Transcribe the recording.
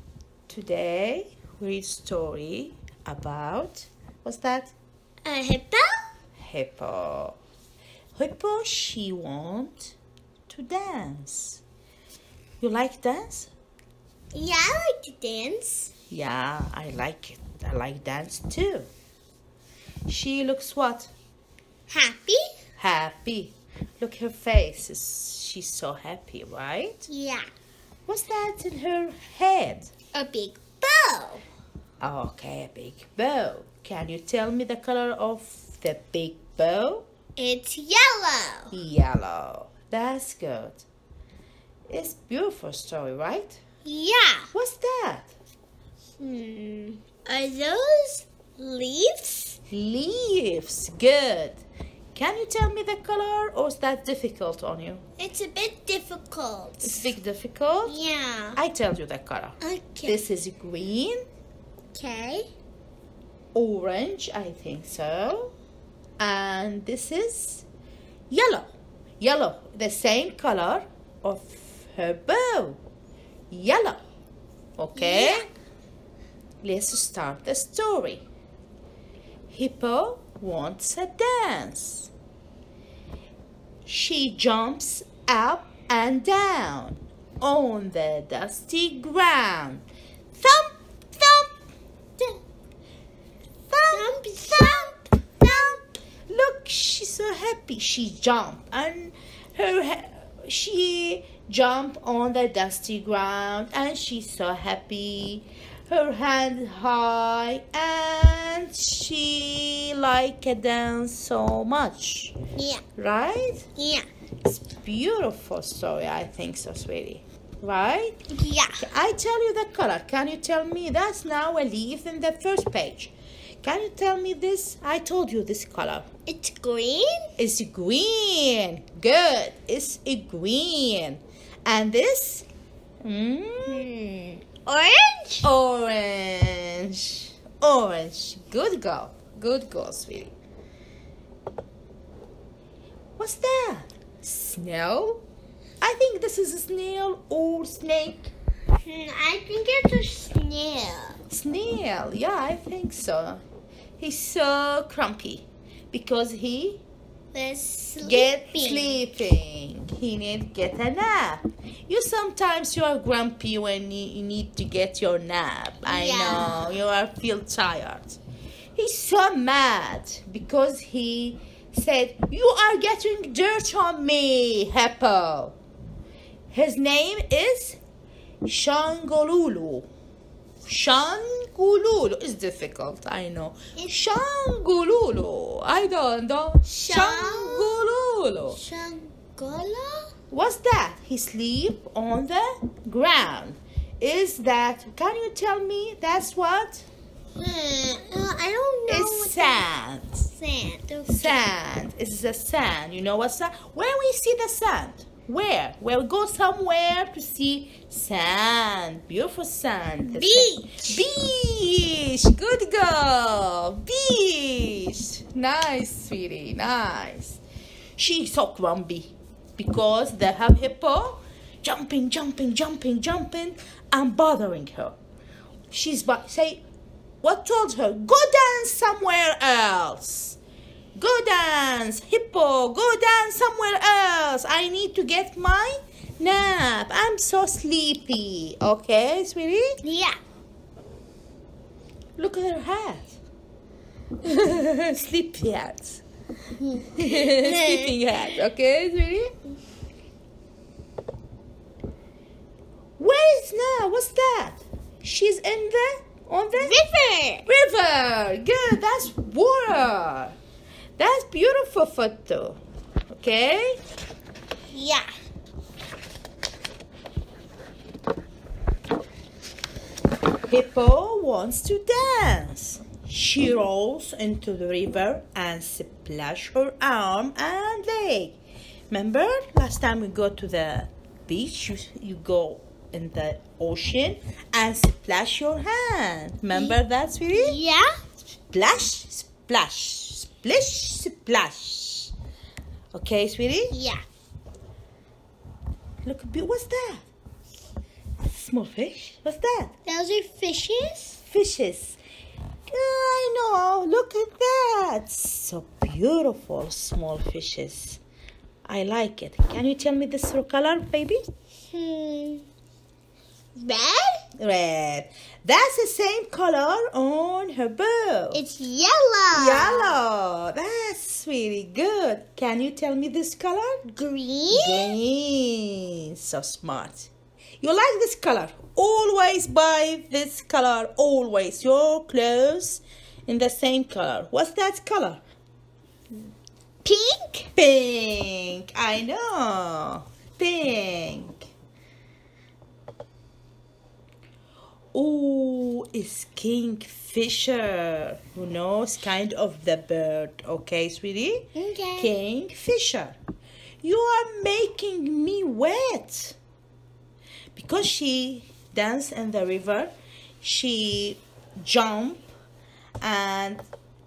Today we read story about what's that? A hippo? Hippo. Hippo, she want to dance. You like dance? Yeah, I like to dance. Yeah, I like it. I like dance too. She looks what? Happy? Happy. Look her face. Is- She's so happy, right? Yeah. What's that in her head? A big bow. Okay, a big bow. Can you tell me the color of the big bow? It's yellow. Yellow. That's good. It's beautiful story, right? Yeah. What's that? Hmm. Are those leaves? Leaves. Good. Can you tell me the color or is that difficult on you? It's a bit difficult. It's a bit difficult. Yeah. I tell you the color. Okay. This is green, Okay. orange, I think so. And this is yellow. Yellow, the same color of her bow. Yellow. Okay? Yeah. Let's start the story. Hippo wants a dance. She jumps up and down on the dusty ground. Thump, thump, thump, thump, thump, thump. Look, she's so happy. She jumped and her she jumped on the dusty ground and she's so happy. Her hand high and she like a dance so much, Yeah. right? Yeah. It's beautiful story. I think so, sweetie. Right? Yeah. I tell you the color. Can you tell me? That's now a leaf in the first page. Can you tell me this? I told you this color. It's green. It's green. Good. It's a green. And this? Mm, Hmm. Orange. orange. Orange. Good girl. Good girl, sweetie. What's that? Snail? I think this is a snail or snake. Hmm, I think it's a snail. Snail, yeah, I think so. He's so grumpy because he Let's get sleeping. He need get a nap. You sometimes you are grumpy when you, need to get your nap. I Yeah. know you are feel tired. He's so mad because he said you are getting dirt on me, Hippo. His name is Shangolulu. Shangolulu. Shangululu is difficult, I know. Shangululu. I don't know. Shang- Shangululu. Shangola? What's that? He sleep on the ground. Is that? Can you tell me? That's what? Hmm, uh, I don't know. It's sand. Sand. Okay. Sand. It's the sand. You know what's that? Where we see the sand? Where? Where we go somewhere to see sand. Beautiful sand. Beach. Beach. Good girl. Beach. Nice, sweetie. Nice. She's so grumpy because they have hippo jumping, jumping, jumping, jumping, and bothering her. She's but say, what told her? Go dance somewhere else. Go dance, hippo. Go dance somewhere else. I need to get my nap. I'm so sleepy. Okay, sweetie. Yeah. Look at her hat. Sleepy hat. Sleeping hat. Okay, sweetie. Where is now? What's that? She's in the on the River. river. Good. That's water. That's beautiful photo. Okay. Yeah. Hippo wants to dance. She rolls into the river and splash her arm and leg. Remember last time we go to the beach, you, you go in the ocean and splash your hand. Remember that, sweetie? Yeah. Splash, splash, splish, splash. Okay, sweetie? Yeah. Look, what's that? small fish? What's that? Those are fishes. Fishes. I know. Look at that. So beautiful, small fishes. I like it. Can you tell me the color, baby? Hmm. Red? Red. That's the same color on her boat. It's yellow. Yellow. That's really good. Can you tell me this color? Green? Green. So smart. You like this color. Always buy this color. Always. Your clothes in the same color. What's that color? Pink? Pink. I know. Pink. Oh, it's kingfisher. Who knows? Kind of the bird. Okay, sweetie? Okay. Kingfisher. You are making me wet. Because she danced in the river, she jumped and